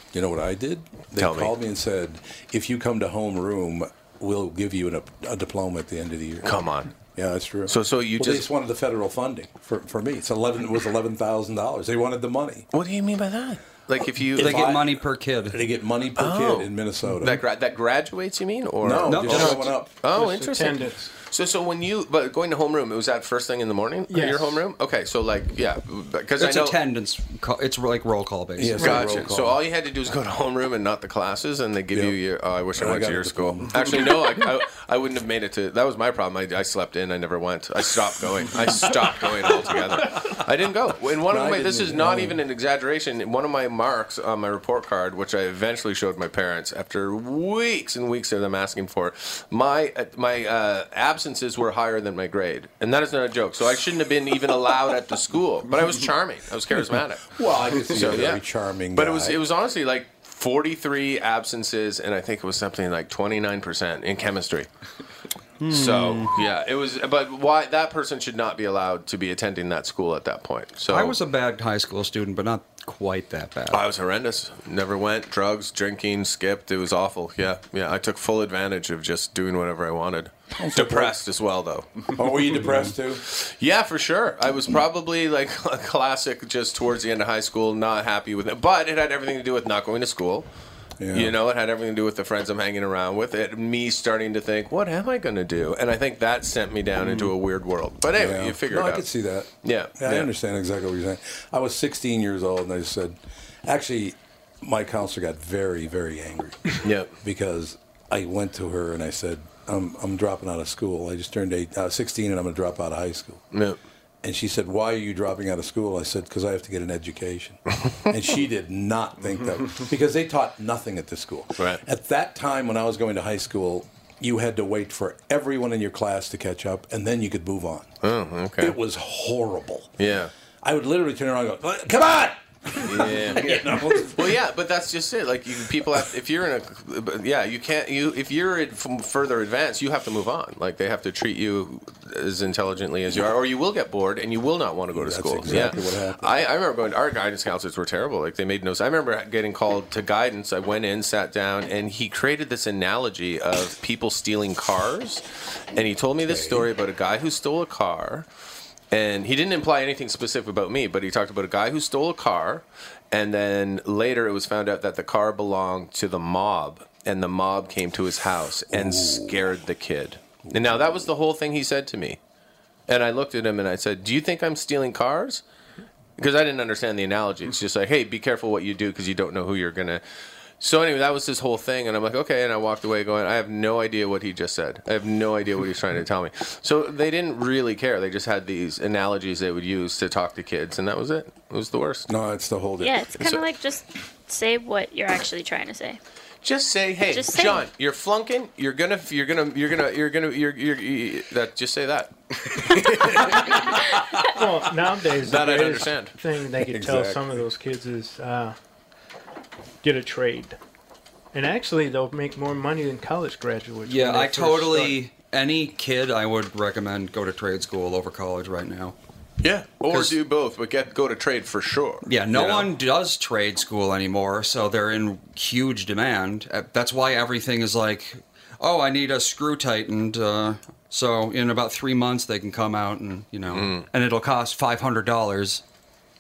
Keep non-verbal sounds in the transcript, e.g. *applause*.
You know what I did? They *laughs* Tell me. called me. and said, if you come to homeroom, we'll give you an, a diploma at the end of the year. Come on. Yeah, that's true. So, so you Well, they just just wanted the federal funding for, for me. It's eleven. It was eleven thousand dollars. They wanted the money. What do you mean *laughs* by that? Like if you They get money per kid. They get money per Oh. kid in Minnesota. That gra- that graduates, you mean, or No, No, just just- showing up. Oh, Just interesting. attendance. So, so when you but going to homeroom, it was that first thing in the morning. Yes. Your homeroom. Okay, so like yeah, because I it's know. attendance. Call, it's like roll call basically. gotcha. So all you had to do is go to *laughs* homeroom and not the classes, and they give you your. Oh, I wish I And I went got to your the school. diploma. Actually, no, I, I, I wouldn't have made it to. That was my problem. I, I slept in. I never went. I stopped going. I stopped going altogether. I didn't go. And one No, of I my. This didn't is not either. even an exaggeration. In One of my marks on my report card, which I eventually showed my parents after weeks and weeks of them asking for, it, my uh, my uh, absences were higher than my grade, and that is not a joke. So I shouldn't have been even allowed at the school. But I was charming. I was charismatic. Well, I just think *laughs* So, you're a yeah. very charming. But it was guy. it was honestly like 43 absences, and I think it was something like 29 percent in chemistry. So yeah, it was. But why that person should not be allowed to be attending that school at that point. So I was a bad high school student, but not quite that bad. I was horrendous. Never went. Drugs, drinking, skipped. It was awful. Yeah, yeah. I took full advantage of just doing whatever I wanted. Depressed as well, though. Oh, *laughs* were you depressed too? Yeah, for sure. I was probably like *laughs* a classic, just towards the end of high school, not happy with it. But it had everything to do with not going to school. You know, it had everything to do with the friends I'm hanging around with. It me starting to think, what am I going to do? And I think that sent me down into a weird world. But anyway, Mm. Yeah. you figure no, it out. I could see that. Yeah, Yeah, I yeah. understand exactly what you're saying. I was 16 years old, and I said, actually, my counselor got very, very *laughs* angry. Yeah. Because I went to her and I said, I'm, I'm dropping out of school. I just turned eight, uh, 16, and I'm going to drop out of high school. Yeah. And she said, "Why are you dropping out of school?" I said, "Because I have to get an education." *laughs* and she did not think that *laughs* because they taught nothing at this school. Mm-hmm. Right. At that time, when I was going to high school, you had to wait for everyone in your class to catch up, and then you could move on. Oh, okay. It was horrible. Yeah. I would literally turn around and go, "Come on!" Yeah. *laughs* You know? well, yeah, but that's just it. Like you, people have, if you're in a, but yeah, you can't. You if you're in f- further advanced, you have to move on. Like they have to treat you as intelligently as you are, or you will get bored and you will not want to go to That's school. exactly yeah. what happened. I, I remember going. Our guidance counselors were terrible. Like they made no. I remember getting called to guidance. I went in, sat down, and he created this analogy of people stealing cars, and he told me this story about a guy who stole a car. And he didn't imply anything specific about me, but he talked about a guy who stole a car, and then later it was found out that the car belonged to the mob, and the mob came to his house and scared the kid. And now that was the whole thing he said to me. And I looked at him and I said, Do you think I'm stealing cars? Because I didn't understand the analogy. It's just like, hey, be careful what you do because you don't know who you're going to. So, anyway, that was his whole thing. And I'm like, okay. And I walked away going, I have no idea what he just said. I have no idea what he's trying to tell me. So, they didn't really care. They just had these analogies they would use to talk to kids. And that was it. It was the worst. No, it's the whole Yeah, it's kind of like just say what you're actually trying to say. Just say, hey, Just say John, it. you're flunking. You're gonna, you're gonna, you're gonna, you're gonna, you're, you're, you that. Just say that. well, nowadays, That the I greatest understand. Thing they could tell Exactly. some of those kids is uh, get a trade, and actually they'll make more money than college graduates. when Yeah, they I first totally. Any kid, I would recommend go to trade school over college right now. Yeah, or 'Cause- do both, but get go to trade for sure. Yeah, no You know? one does trade school anymore, so they're in huge demand. Uh, That's why everything is like, oh, I need a screw tightened. Uh, so in about three months, they can come out and you know, Mm. and it'll cost five hundred dollars